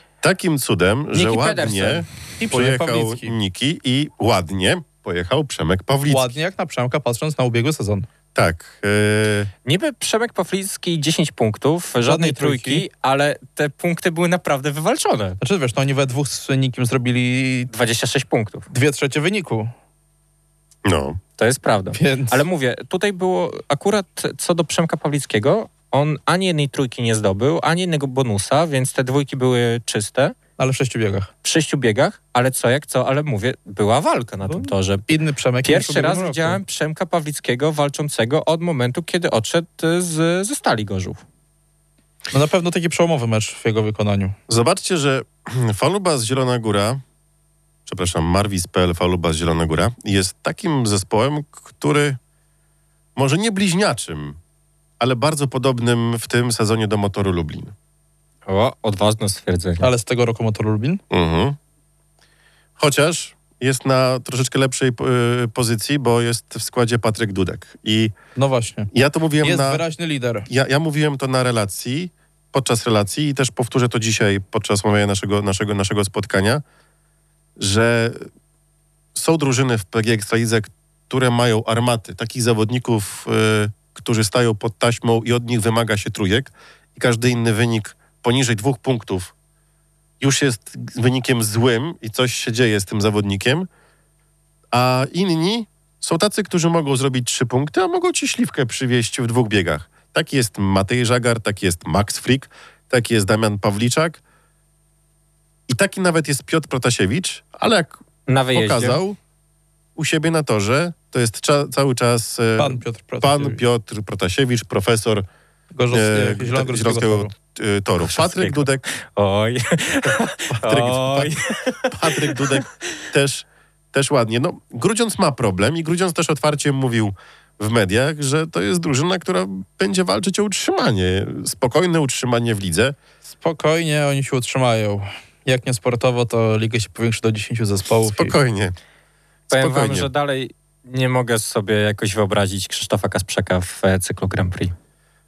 Takim cudem, że Niki ładnie Pedersen. I Przemek pojechał Pawlicki. Niki i ładnie pojechał Przemek Pawlicki. Ładnie jak na Przemka, patrząc na ubiegły sezon. Tak. e, Niby Przemek Pawlicki 10 punktów, żadnej, Żadnej trójki. trójki, ale te punkty były naprawdę wywalczone. Znaczy, wiesz, no oni we dwóch z nikim zrobili 26 punktów, dwie trzecie wyniku, no. to jest prawda. więc... Ale mówię, tutaj było akurat co do Przemka Pawlickiego, on ani jednej trójki nie zdobył, ani jednego bonusa, więc te dwójki były czyste Ale w sześciu biegach. w sześciu biegach, ale co jak co, ale mówię, była walka na tym torze. Inny Przemek. niż w Pierwszy ubiegłym raz roku. widziałem Przemka Pawlickiego walczącego od momentu, kiedy odszedł z, ze Stali Gorzów. No na pewno taki przełomowy mecz w jego wykonaniu. Zobaczcie, że Falubas Zielona Góra, przepraszam, Marwis.pl Falubas Zielona Góra jest takim zespołem, który może nie bliźniaczym, ale bardzo podobnym w tym sezonie do Motoru Lublin. O, odważne stwierdzenie. Tak. Ale z tego roku Motor Lubin. Mhm. Chociaż jest na troszeczkę lepszej y, pozycji, bo jest w składzie Patryk Dudek. I No właśnie. ja to mówiłem Jest na... wyraźny lider. Tak, Ja, ja mówiłem to na relacji, podczas relacji i też powtórzę to dzisiaj podczas omawiania naszego, naszego, naszego spotkania, że są drużyny w PG Ekstralidze, które mają armaty, takich zawodników, y, którzy stają pod taśmą i od nich wymaga się trójek i każdy inny wynik poniżej dwóch punktów już jest wynikiem złym i coś się dzieje z tym zawodnikiem, a inni są tacy, którzy mogą zrobić trzy punkty, a mogą ci śliwkę przywieźć w dwóch biegach. Taki jest Matej Żagar, taki jest Max Frick, taki jest Damian Pawliczak i taki nawet jest Piotr Protasiewicz, ale jak Na wyjeździe. pokazał u siebie na torze, to jest cza- cały czas e, Pan Piotr Protasiewicz. pan Piotr Protasiewicz, profesor e, Gorzowskiego, te- Zielonogórskiego Zielonogórskiego Toru. e, Toru. Patryk Gorzowskiego. Dudek, Oj. Patryk, Oj. Patryk Dudek też, też ładnie. No, Grudziądz ma problem i Grudziądz też otwarcie mówił w mediach, że to jest drużyna, która będzie walczyć o utrzymanie. Spokojne utrzymanie w lidze. Spokojnie, oni się utrzymają. Jak nie sportowo, to liga się powiększy do 10 zespołów. Spokojnie. Powiem wam, Spokojnie. że dalej nie mogę sobie jakoś wyobrazić Krzysztofa Kasprzaka w e, cyklu Grand Prix.